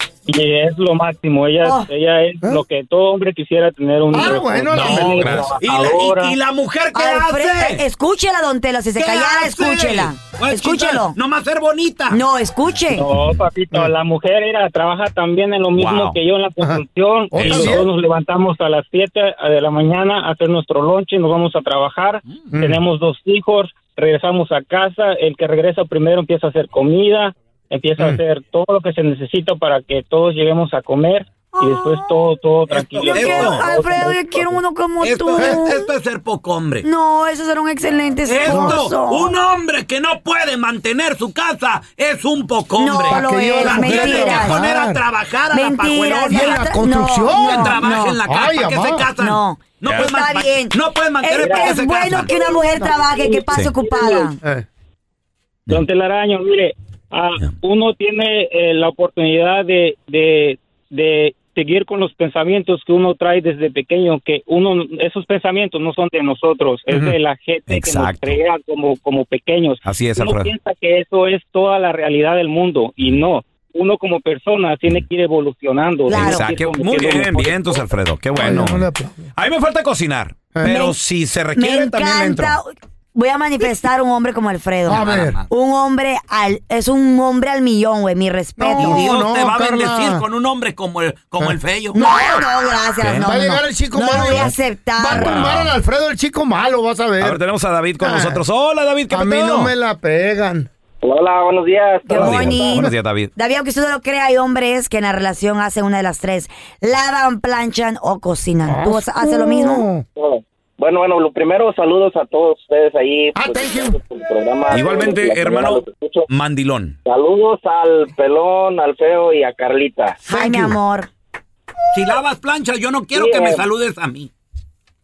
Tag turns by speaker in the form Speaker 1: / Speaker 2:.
Speaker 1: y es lo máximo. Ella,
Speaker 2: Oh.
Speaker 1: ella es lo que todo hombre quisiera tener un
Speaker 2: Ah, bueno,
Speaker 1: una
Speaker 2: no,
Speaker 1: mujer
Speaker 2: gracias. Y la- y-
Speaker 1: trabajadora.
Speaker 2: y la mujer que
Speaker 3: Alfredo,
Speaker 2: hace?
Speaker 3: Escúchela, don Tela. Si se
Speaker 2: ¿Qué
Speaker 3: callara,
Speaker 2: hace?
Speaker 3: escúchela.
Speaker 2: Ay,
Speaker 3: Escúchelo.
Speaker 2: chicas, No más ser bonita.
Speaker 3: No, escuche.
Speaker 1: No, papito, la mujer era, trabaja también en lo mismo
Speaker 2: Wow.
Speaker 1: que yo en la construcción.
Speaker 2: Ajá. Oh,
Speaker 1: Y
Speaker 2: Eso.
Speaker 1: Nosotros nos levantamos a las 7 de la mañana a hacer nuestro lonche, nos vamos a trabajar.
Speaker 2: Mm.
Speaker 1: Tenemos dos hijos, regresamos a casa. El que regresa primero empieza a hacer comida, empieza
Speaker 2: Mm.
Speaker 1: a hacer todo lo que se necesita para que todos lleguemos a comer. Y después todo, todo tranquilo.
Speaker 3: Yo quiero,
Speaker 1: Todo, todo
Speaker 3: Alfredo,
Speaker 1: tranquilo.
Speaker 3: yo quiero uno como tú.
Speaker 2: Esto es, esto es ser poco hombre.
Speaker 3: No, eso será un excelente esposo.
Speaker 2: Esto, un hombre que no puede mantener su casa es un poco
Speaker 3: No
Speaker 2: hombre.
Speaker 3: lo es,
Speaker 2: La
Speaker 3: mentiras.
Speaker 2: tiene que poner a trabajar a la
Speaker 3: Mentiras,
Speaker 2: pajuelona.
Speaker 3: ya la tra- no,
Speaker 2: Que
Speaker 3: no,
Speaker 2: trabaje
Speaker 3: no.
Speaker 2: en la casa.
Speaker 3: Ay,
Speaker 2: ¿Para qué
Speaker 3: amá.
Speaker 2: se casan?
Speaker 3: No.
Speaker 2: No
Speaker 3: Está
Speaker 2: puede man-
Speaker 3: bien.
Speaker 2: No puede mantener
Speaker 3: Es-
Speaker 2: para qué
Speaker 3: es
Speaker 2: se
Speaker 3: bueno
Speaker 2: casan.
Speaker 3: que una mujer trabaje, que pase ocupada.
Speaker 1: Don Telaraño, mire, ah, uno tiene eh, la oportunidad de, de, de seguir con los pensamientos que uno trae desde pequeño, que uno, esos pensamientos no son de nosotros, es
Speaker 4: Ujú.
Speaker 1: de la gente
Speaker 4: Exacto.
Speaker 1: que nos crea como, como pequeños.
Speaker 4: Así es,
Speaker 1: uno
Speaker 4: Alfredo.
Speaker 1: piensa que eso es toda la realidad del mundo, y no. Uno como persona tiene que ir evolucionando. tiene que ir
Speaker 4: Exacto. Muy
Speaker 1: cometiendo
Speaker 4: bien,
Speaker 1: mejores
Speaker 4: vientos, Alfredo. Qué bueno. A mí me falta cocinar, pero si se
Speaker 3: Eh. Me
Speaker 4: requiere también le entro.
Speaker 3: encanta. Voy a manifestar un hombre como Alfredo.
Speaker 4: A ver.
Speaker 3: Un hombre al. Es un hombre al millón, güey. Mi respeto.
Speaker 2: Y Dios te va a bendecir con un hombre como el, como el feyo.
Speaker 3: No, no, gracias. No,
Speaker 5: Va a
Speaker 3: no.
Speaker 5: llegar el chico
Speaker 3: No
Speaker 5: malo.
Speaker 3: lo voy a
Speaker 5: ¿eh?
Speaker 3: aceptar.
Speaker 5: Va a tumbar al Alfredo, el chico malo, vas a ver.
Speaker 4: A ver, tenemos a David con
Speaker 5: Ah.
Speaker 4: nosotros. Hola, David, ¿qué
Speaker 5: A mí
Speaker 4: peteo?
Speaker 5: no me la pegan.
Speaker 6: Hola, buenos días.
Speaker 4: Buenos días.
Speaker 3: bonito.
Speaker 4: Buenos días, David.
Speaker 3: David, aunque usted no lo crea, hay hombres que en la relación hacen una de las tres: lavan, planchan o cocinan. ¿Tú haces Pues, lo mismo?
Speaker 5: Oh.
Speaker 6: Bueno, Pues, Bueno, bueno, lo primero, saludos a todos ustedes ahí. pues, por el programa.
Speaker 4: Ah, Igualmente,
Speaker 6: Los
Speaker 4: hermano,
Speaker 6: escucho.
Speaker 4: mandilón.
Speaker 6: Saludos al pelón, al feo y a Carlita.
Speaker 3: Ay, mi amor.
Speaker 2: Si lavas planchas, yo no quiero
Speaker 6: Sí,
Speaker 2: que me
Speaker 6: eh.
Speaker 2: saludes a mí.